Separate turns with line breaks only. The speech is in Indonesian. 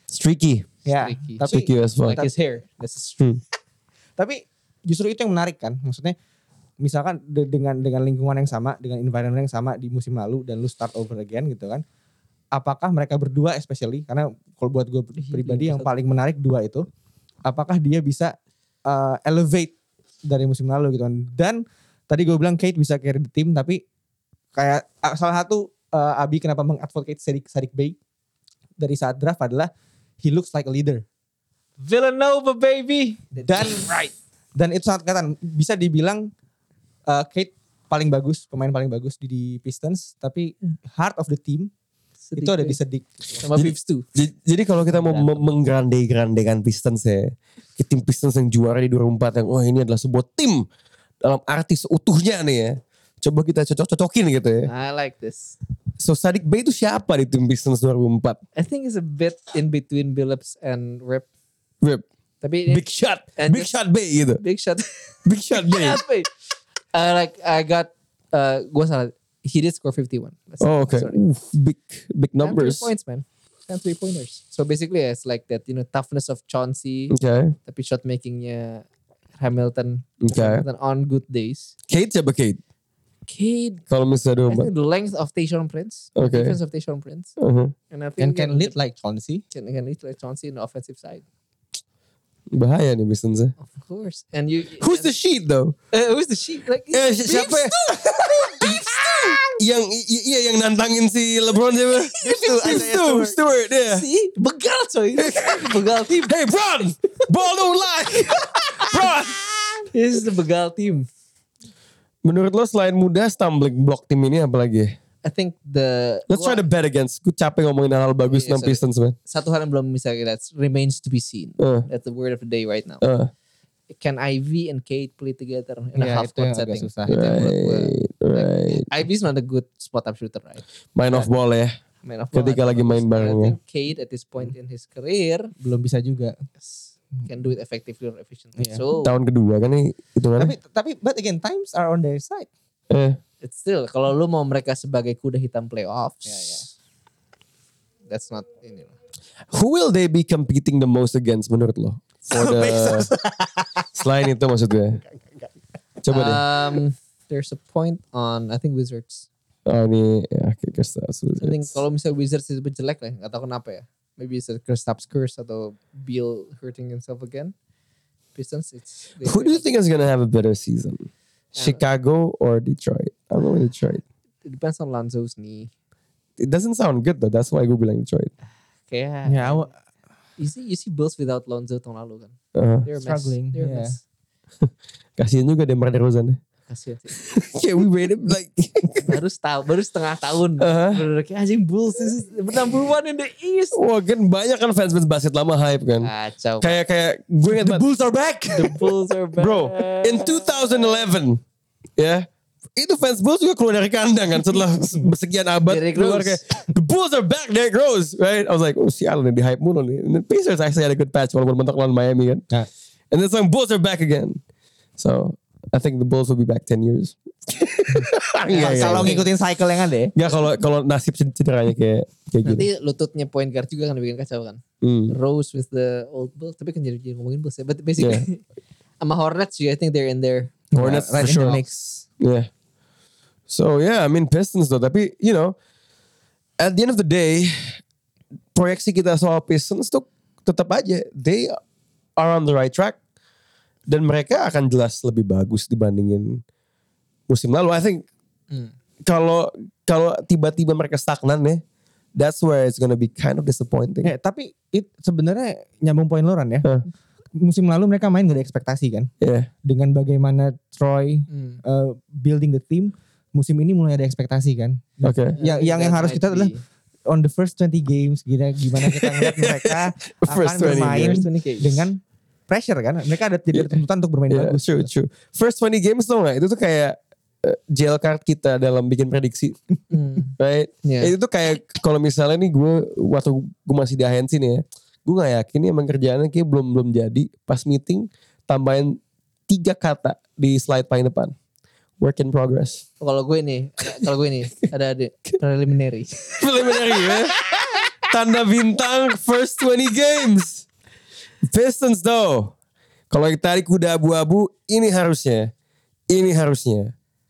Streaky.
ya
Streaky.
tapi
Streaky as fuck. Hmm.
Like his hair. That's his
tapi justru itu yang menarik kan maksudnya misalkan de- dengan dengan lingkungan yang sama dengan environment yang sama di musim lalu dan lu start over again gitu kan apakah mereka berdua especially karena kalau buat gue pribadi yang paling menarik dua itu apakah dia bisa uh, elevate dari musim lalu gitu kan dan tadi gue bilang Kate bisa carry the team tapi kayak uh, salah satu uh, Abi kenapa mengadvocate Sadik Sadik Bay dari saat draft adalah he looks like a leader
Villanova baby.
dan dan itu sangat kelihatan bisa dibilang uh, Kate paling bagus pemain paling bagus di, di Pistons tapi heart of Hmm. the team itu ada di Sedik
sama
Jadi-
Vips tuh.
J- Jadi kalau kita mau
Iya.
me- menggrande-grandekan Pistons ya, ke tim Pistons yang juara di 2004 yang wah ini adalah sebuah tim dalam arti seutuhnya nih ya. Coba kita cocok-cocokin gitu
Iya.
ya.
I like this.
So Sadik Bey itu siapa di tim Pistons 2004?
I think it's a bit in between Billups and Rip.
Rip.
Tapi ini
Big shot,
And
big shot Bey gitu.
big shot.
Big shot
Iya.
Bey.
Apa? I like I got uh, gue salah. He did score 51. That's
Oh oke.
Sorry.
Oof, big big
And three
numbers. Oke.
points, man. And three pointers. So basically, it's like that, you know, toughness of Chauncey, tapi shot makingnya Hamilton,
Oke.
Hamilton on good days.
Kate siapa Kate?
Cade,
Kalau misalnya 2004.
I think the length of Tayshaun Prince,
Okay.
the defense of Tayshaun Prince,
Uh-huh.
and I think
and can
that-
lead like Chauncey
can, can lead like Chauncey in the offensive side,
Bahaya nih Pistons ya.
of course. And you,
Who's the sheet though?
Uh, who's the sheep? Like
Eh, si- siapa ya? yang i- i- iya yang nantangin si LeBron siapa? Stu, Stu, Stewart, ya.
See, begal coy, begal team.
Hey, Bron, ball don't lie. Bron.
This is the begal team.
Menurut lo selain muda stumbling block tim ini apa lagi?
I think the
Let's try to bet against. Gue capek ngomongin hal-hal bagus
Iya,
tentang
sorry.
Pistons man.
satu hal yang belum bisa that remains to be seen.
Eh,
That's the word of the day right now.
eh.
Can Ivy and Kate play together in a
Ya,
half
itu yang
court
agak
setting?
susah.
Itu yang menurut gua.
Right, right.
Ivy's not a good spot up shooter, right?
Main off ball ya.
Man of
Ketika
ball,
lagi main
I
bareng ya.
think Kate at this point in his career
belum bisa juga
yes, can do it effectively or efficiently.
Iya.
So
Tahun kedua kan nih hitungannya.
tapi tapi but again times are on their side
Eh,
it's still kalau lu mau mereka sebagai kuda hitam playoffs,
Ya, ya.
that's not ini lah.
who will they be competing the most against menurut lo? For the selain itu maksudnya. Coba deh.
Um, there's a point on I think Wizards.
Oh ini ya, oke Kristaps
I think
Wizards.
kalau misalnya Wizards itu jelek lah, nggak tahu kenapa ya. Maybe it's a Kristaps curse atau Beal hurting himself again. Pistons, it's they-
Who do you think is gonna have a better season? Chicago or Detroit? I'm going Detroit.
it depends on Lonzo's knee.
It doesn't sound good though. That's why gue bilang Detroit.
Kayak
ya aw-
you see you see Bulls without Lonzo tahun lalu kan.
Uh,
They're a mess.
Struggling,
They're a
yeah.
mess.
kasian juga Demar Derozan.
Kasihan sih.
yeah, we waited like
baru setahun, baru setengah tahun.
Uh-huh.
Bener-bener kayak anjing Bulls this is number one in the East.
wah kan banyak kan fans fans basket lama hype kan.
Kacau.
Kayak kayak gue ingat banget.
Bulls are back
The Bulls are back.
Bro, in 2011 ya. Itu fans Bulls juga keluar dari kandang kan setelah sekian abad
Derrick
keluar
Rose.
kayak the Bulls are back Derrick Rose right I was like oh sialan nih di hype mulu nih and the Pacers actually had a good patch walaupun mentok lawan Miami kan
Nah.
and then some Bulls are back again so I think the Bulls will be back 10 years Enggak,
kalau
enggak.
ngikutin cycle yang ada ya
Enggak, kalau kalau nasib cederanya kayak kayak gini
Nanti lututnya point guard juga kan bikin kacau kan.
Hmm.
Rose with the old Bulls. Tapi kan jadi, jadi ngomongin Bulls ya. But basically sama Hornets juga I think they're in there. Nah,
Hornets for
right in
sure
the mix
Yeah. So yeah, I mean Pistons though. Tapi you know, at the end of the day, proyeksi kita soal Pistons tuh tetap aja they are on the right track dan mereka akan jelas lebih bagus dibandingin musim lalu. I think
Hmm.
kalau kalau tiba-tiba mereka stagnan ya, that's where it's gonna be kind of disappointing.
Ya, tapi it sebenarnya nyambung poin Loran ya.
Hah.
Musim lalu mereka main gak ada ekspektasi kan.
Yeah.
Dengan bagaimana Troy
Hmm.
uh, building the team, musim ini mulai ada ekspektasi kan.
Oke.
Ya, yang yang
That
harus
might
kita adalah
be-
on the first 20 games gimana gimana kita ngeliat mereka akan
First 20
bermain
games.
dengan pressure kan. Mereka ada tidak ada tuntutan untuk bermain
Yeah,
bagus.
Iya, true, true. First 20 games tuh nggak? Itu tuh kayak eh, jail card kita dalam bikin prediksi,
Hmm.
right?
Yeah.
Itu tuh kayak kalau misalnya nih gue waktu gue masih di agensi nih ya, gue nggak yakin nih emang kerjaannya kayak belum belum jadi. Pas meeting tambahin tiga kata di slide paling depan. Work in progress.
Kalau gue ini, kalau gue ini ada ada preliminary.
Preliminary ya. Tanda bintang first 20 games. Pistons though. Kalau ditarik kuda abu-abu, ini harusnya, ini harusnya